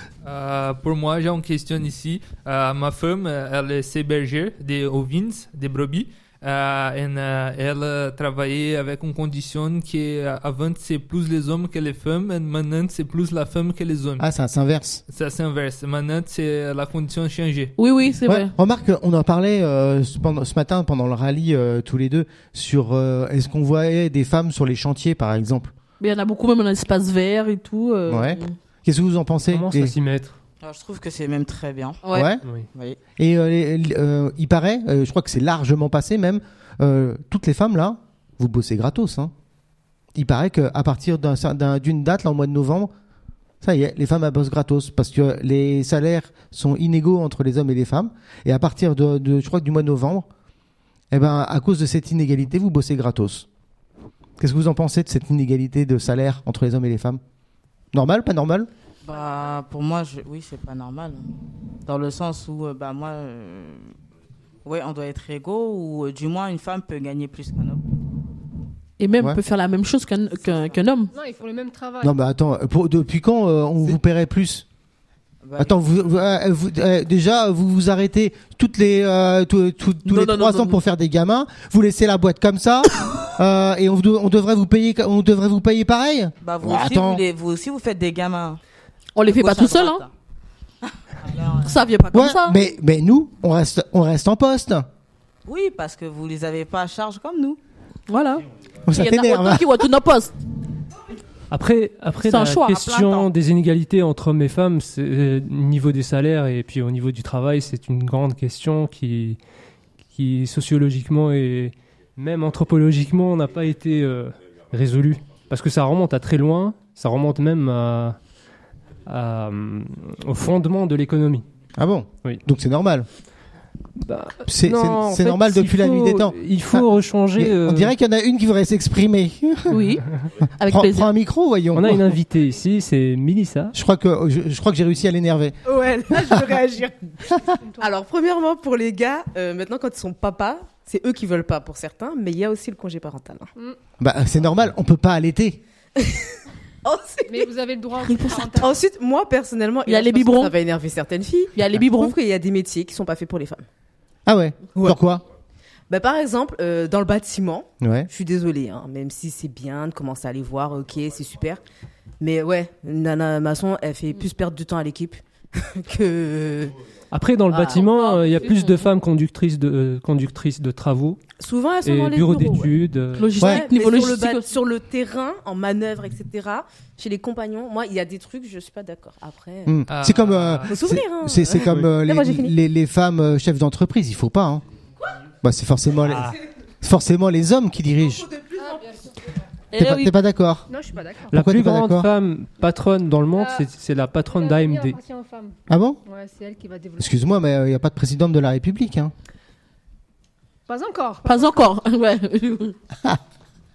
Euh, Pour moi, j'ai une question ici. Euh, ma femme, euh, elle est bergère des ovins, des brebis. Euh, et, euh, elle euh, travaillait avec une condition qui euh, avant c'est plus les hommes que les femmes, et maintenant c'est plus la femme que les hommes. ah, ça s'inverse. Ça s'inverse. Maintenant c'est euh, la condition changée. Oui, oui, c'est Ouais, vrai. remarque, on en parlait euh, ce- pendant, ce matin pendant le rallye euh, tous les deux sur euh, est-ce qu'on voyait des femmes sur les chantiers par exemple. Mais il y en a beaucoup même en espace vert et tout. euh, Ouais. Qu'est-ce que vous en pensez Comment Les- ça s'y mettre Alors, je trouve que c'est même très bien. Ouais. Ouais. Oui. Oui. Et euh, les- les- euh, il paraît, euh, je crois que c'est largement passé même, euh, toutes les femmes là, vous bossez gratos. Hein. Il paraît qu'à partir d'un cer- d'un- d'une date, là, en mois de novembre, ça y est, les femmes elles bossent gratos parce que les salaires sont inégaux entre les hommes et les femmes. Et à partir de, de- je crois que du mois de novembre, eh ben, à cause de cette inégalité, vous bossez gratos. Qu'est-ce que vous en pensez de cette inégalité de salaire entre les hommes et les femmes Normal, pas normal Bah, pour moi, je... oui, c'est pas normal. Dans le sens où, euh, bah, moi, euh, ouais, on doit être égaux, ou euh, du moins, une femme peut gagner plus qu'un homme. Et même Ouais. peut faire la même chose qu'un qu'un- qu'un homme. Non, ils font le même travail. Non, mais attends, pour- depuis quand euh, on vous paierait plus Bah, Attends, vous, vous- euh, vous- euh, déjà, vous vous arrêtez toutes les, euh, tous- tous- tous Non, les non, trois non, ans non, pour faire des gamins. Vous laissez la boîte comme ça euh, et on, de- on devrait vous payer, on devrait vous payer pareil. bah, vous, Ouais, aussi, attends. vous, les- vous aussi, vous faites des gamins. On les fait pas Gauche à tout seul, hein. droite, Alors, euh, Ça vient pas comme Ouais, ça. hein. mais mais nous, on reste, on reste en poste. oui, parce que vous les avez pas à charge comme nous. Voilà. Ça il y en a t'énerve. autant hein. qui voient tout nos postes. Après, après C'est un la choix, à plein question temps. des inégalités entre hommes et femmes, c'est euh, niveau des salaires et puis au niveau du travail, c'est une grande question qui, qui sociologiquement et même anthropologiquement n'a pas été euh, résolue. Parce que ça remonte à très loin, ça remonte même à, à, euh, au fondement de l'économie. Ah bon Oui. Donc c'est normal. Bah, C'est non, c'est- en c'est fait, normal il depuis la faut- nuit des temps. Il faut rechanger. Mais On euh, dirait qu'il y en a une qui voudrait s'exprimer. Oui. Avec Prends, prends plaisir. un micro, voyons. on a une invitée ici, c'est Milissa. Je crois que je, je crois que j'ai réussi à l'énerver. Ouais, là, je veux réagir. Alors, premièrement, pour les gars, euh, maintenant, quand ils sont papas, c'est eux qui veulent pas pour certains, mais il y a aussi le congé parental. hein. Mm. Bah c'est normal, on peut pas allaiter. Ensuite, Mais vous avez le droit. Rien que pour ça. parental. ensuite, moi, personnellement, Il et y a là, les je pense que biberons. Ça va énerver certaines filles. Il y a les Je biberons. trouve qu'il y a des métiers qui sont pas faits pour les femmes. Ah ouais. Ouais. Pourquoi Bah, par exemple, euh, dans le bâtiment, Ouais. je suis désolée, hein, même si c'est bien de commencer à les voir, ok, c'est super. Mais ouais, Nana Masson, elle Mm. fait plus perdre du temps à l'équipe que. Après, dans le Ah. bâtiment, euh, il y a plus de femmes conductrices de, euh, conductrices de travaux. Souvent, elles sont et dans les bureaux bureaux, ouais. d'études. euh, Ouais, mais sur, le logistique ba- sur le terrain, en manœuvre, etc. Chez les compagnons, moi, il y a des trucs, je suis pas d'accord. Après, Hmm. euh, C'est comme, euh, Faut c'est s'ouvrir, hein. c'est- c'est comme euh, Là, les, moi, j'ai fini. les- les femmes euh, chefs d'entreprise, il faut pas. hein. bah, c'est forcément, les- c'est forcément les hommes qui dirigent. Eh T'es pas, t'es pas d'accord Ah, Non, je suis pas d'accord. La Pourquoi plus t'es pas grande d'accord femme patronne dans le monde, Euh, c'est- c'est la patronne L'avenir d'AMD. appartient aux femmes. Ah bon Ouais, c'est elle qui va développer. Excuse-moi, mais il n'y a pas de président de la République. hein. Pas encore. Pas encore, ouais.